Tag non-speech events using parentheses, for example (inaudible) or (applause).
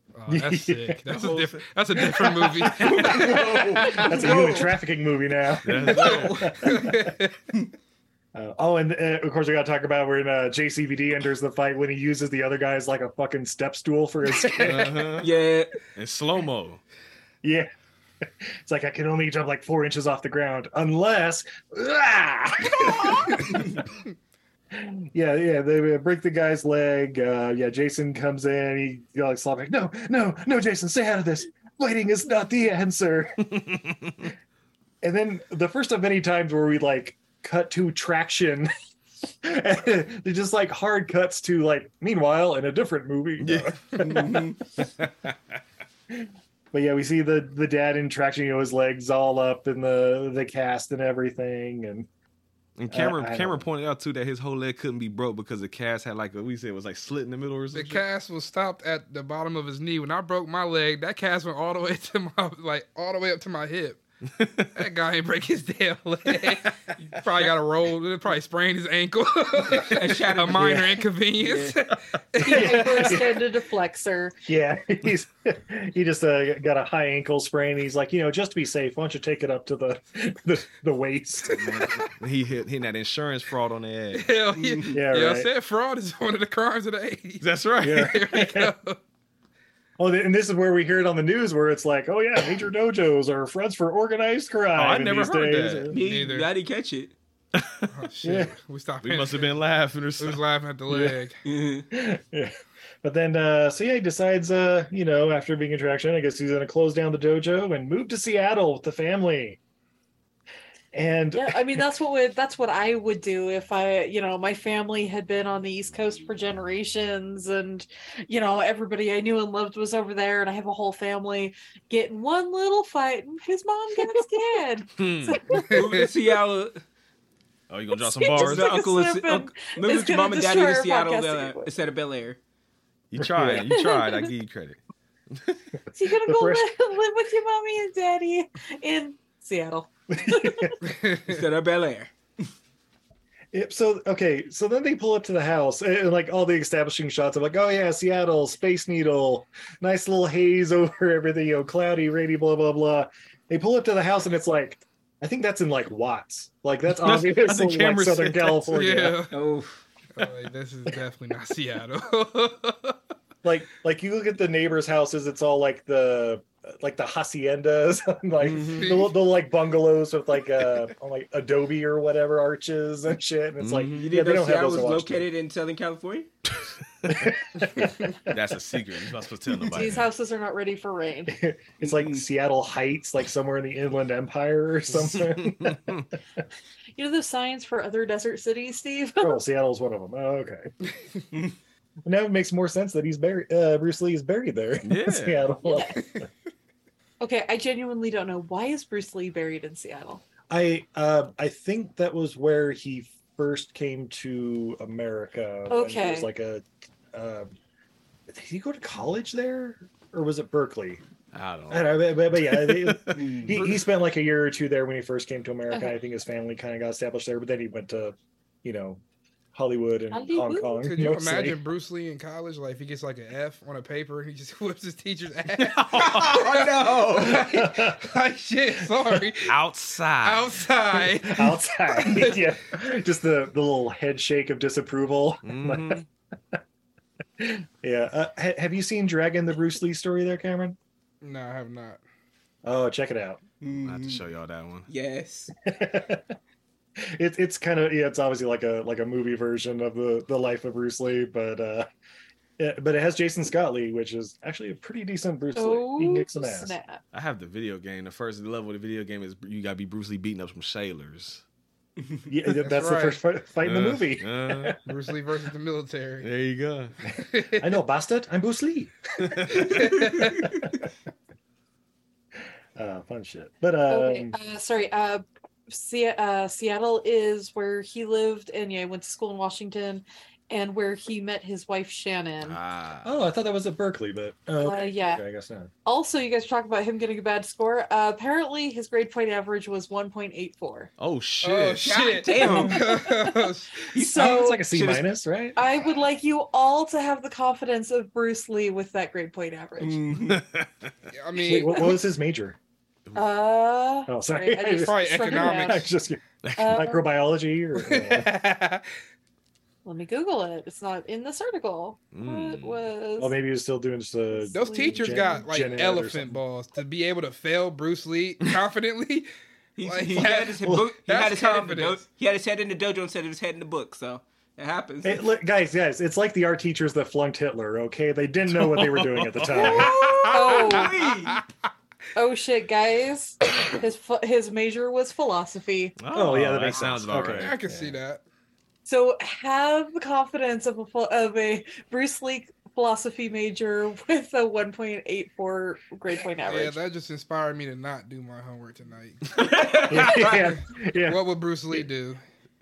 Oh, (laughs) that's sick. That's a different. That's a different movie. That's a (laughs) human trafficking movie now. (laughs) Uh, oh, and uh, of course we got to talk about when uh, JCVD enters the fight when he uses the other guys like a fucking step stool for (laughs) his. Uh-huh. Yeah. And slow mo. (laughs) yeah, it's like I can only jump like four inches off the ground unless. Ah! yeah, yeah, they uh, break the guy's leg. Uh, yeah, Jason comes in. He you know, like slapping. No, no, no, Jason, stay out of this. Waiting is not the answer. and then the first of many times where we like cut to traction (laughs) they just like hard cuts to like meanwhile in a different movie (laughs) but yeah we see the the dad in traction you know his legs all up in the the cast and everything and And Cameron I don't Cameron know. pointed out too that his whole leg couldn't be broke because the cast had like a, we said it was like slit in the middle or the something. cast was stopped at the bottom of his knee. When I broke my leg, that cast went all the way (laughs) to my like all the way up to my hip. that guy ain't break his damn (laughs) leg. He probably got a roll. It probably sprained his ankle. (laughs) a minor inconvenience. (laughs) Overextended a flexor. yeah (laughs) he's he just uh, got a high ankle sprain he's like you know just to be safe why don't you take it up to the (laughs) the, the waist he hit hitting that insurance fraud (laughs) on the ass. Hell yeah. Yeah, yeah, I right. said fraud is one of the crimes of the 80s. That's right. Yeah. Here we go. (laughs) oh and this is where we hear it on the news where it's like oh yeah major dojos are fronts for organized crime Oh, I in never these heard days. that. Me, Neither. I didn't catch it. Oh, shit. Yeah. We stopped. We must have been laughing or We was something. laughing at the leg. Yeah. But then, uh, so yeah, he decides, uh, you know, after being in traction, I guess he's going to close down the dojo and move to Seattle with the family. And yeah i mean that's what would that's what i would do if i you know my family had been on the east coast for generations and you know everybody i knew and loved was over there and i have a whole family getting one little fight and his mom gets scared Hmm. (laughs) Moving to uh, Seattle. Oh, you gonna drop some He just bars? took The a uncle is sip and uncle, moving it's with your gonna mom and daddy to destroy our Seattle podcast uh, anyway. instead of Bel Air. You tried. (laughs) You tried. I give you credit. is he gonna The go first- live, live with your mommy and daddy in seattle Instead of Bel Air. Yep, so okay, so then they pull up to the house and, and, like all the establishing shots of like, oh yeah, Seattle, Space Needle, nice little haze (laughs) over everything, you know, cloudy, rainy, blah blah blah. They pull up to the house and it's like, I think that's in like Watts, like (laughs) (laughs) that's I think obviously like Cameron Southern said that. California. Yeah. Oh, Like, this is definitely not Seattle. (laughs) like like you look at the neighbors' houses, it's all like the like the haciendas, (laughs) like the, little- the like bungalows with like uh on, like adobe or whatever arches and shit. And it's like Mhm. Mm-hmm. you yeah, didn't they know don't have Seattle those was in Washington. located in Southern California? That's a secret. You're not supposed to tell nobody. these houses are not ready for rain (laughs) It's like Seattle Heights, like somewhere in the Inland Empire or something. you know those signs for other desert cities steve (laughs) (laughs) oh, Seattle's one of them. Oh, okay. now it makes more sense that he's buried. Uh, Bruce Lee is buried there. in Yeah. Seattle. okay i genuinely don't know why is bruce lee buried in seattle I uh, I think that was where he first came to America. and It Okay. was like a. Um, did he go to college there, or was it Berkeley? I don't I know. don't know, but, but yeah, (laughs) they- Hmm. he, he spent like a year or two there when he first came to America. Okay. I think his family kind of got established there, but then he went to, you know, Hollywood and Hong Hollywood. Kong. Could you mostly. imagine Bruce Lee in college? Like, if he gets like an F on a paper, he just (laughs) whips (laughs) his teacher's ass. (laughs) no! like, shit, sorry. Outside. Outside. (laughs) outside? yeah, (laughs) just the the little head shake of disapproval. (laughs) Mhm. Yeah, uh, ha- have you seen Dragon the Bruce Lee story there, Cameron? No, I have not. Mm-hmm. Oh, check it out. I have to show y'all that one. Yes. It's it's kind of yeah, it's obviously like a like a movie version of the the life of Bruce Lee, but uh, yeah, but it has Jason Scott Lee, which is actually a pretty decent Bruce Lee. He Oh, kicks some ass. snap. I have the video game. The first level of the video game is you gotta be Bruce Lee beating up some sailors. Yeah, (laughs) that's, That's the right. first fight, fight in the Uh, movie. uh, (laughs) Bruce Lee versus the military. there you (laughs) go. I know, bastard. I'm Bruce Lee. (laughs) uh, fun shit. But um, Okay, uh, sorry. Uh, Se- uh, Seattle is where he lived, and yeah, he went to school in Washington, and where he met his wife Shannon. Ah. Oh, I thought that was at Berkeley, but oh, Uh, okay. yeah. Okay, I guess not. Also, you guys talk about him getting a bad score. Uh, apparently, his grade point average was 1.84. Oh shit. Oh shit! (laughs) damn. Oh, So it's like a C Shit is- minus, right? I would like you all to have the confidence of Bruce Lee with that grade point average. (laughs) I Mm-hmm. Wait, mean, what, what was (laughs) his major? Uh, Oh, sorry, (laughs) sorry. I just Probably struck it economics. I out. (laughs) just Uh, microbiology (laughs) or Let me Google it. It's not in this article. Hmm. What Mm. was? well, maybe he was still doing just the (laughs) those teachers Gen- got like Gen Ed or elephant something. balls to be able to fail Bruce Lee (laughs) confidently. He, Like, he had his, well, book, he that's had his head in the do- confidence. he had his head in the dojo instead of his head in the book, so it happens. Hey, look, guys, guys, it's like the art teachers that flunked Hitler. Okay, they didn't know what they were (laughs) doing at the time. Oh, Hey, (laughs) oh shit, guys! His ph- his major was philosophy. Oh, yeah, that makes sounds sense. about Okay. I right. can see that. So have the confidence of a ph- of a Bruce Lee philosophy major with a 1.84 grade point Yeah, average. that just inspired me to not do my (laughs) homework tonight. yeah, yeah, yeah. (laughs) What would Bruce Lee do?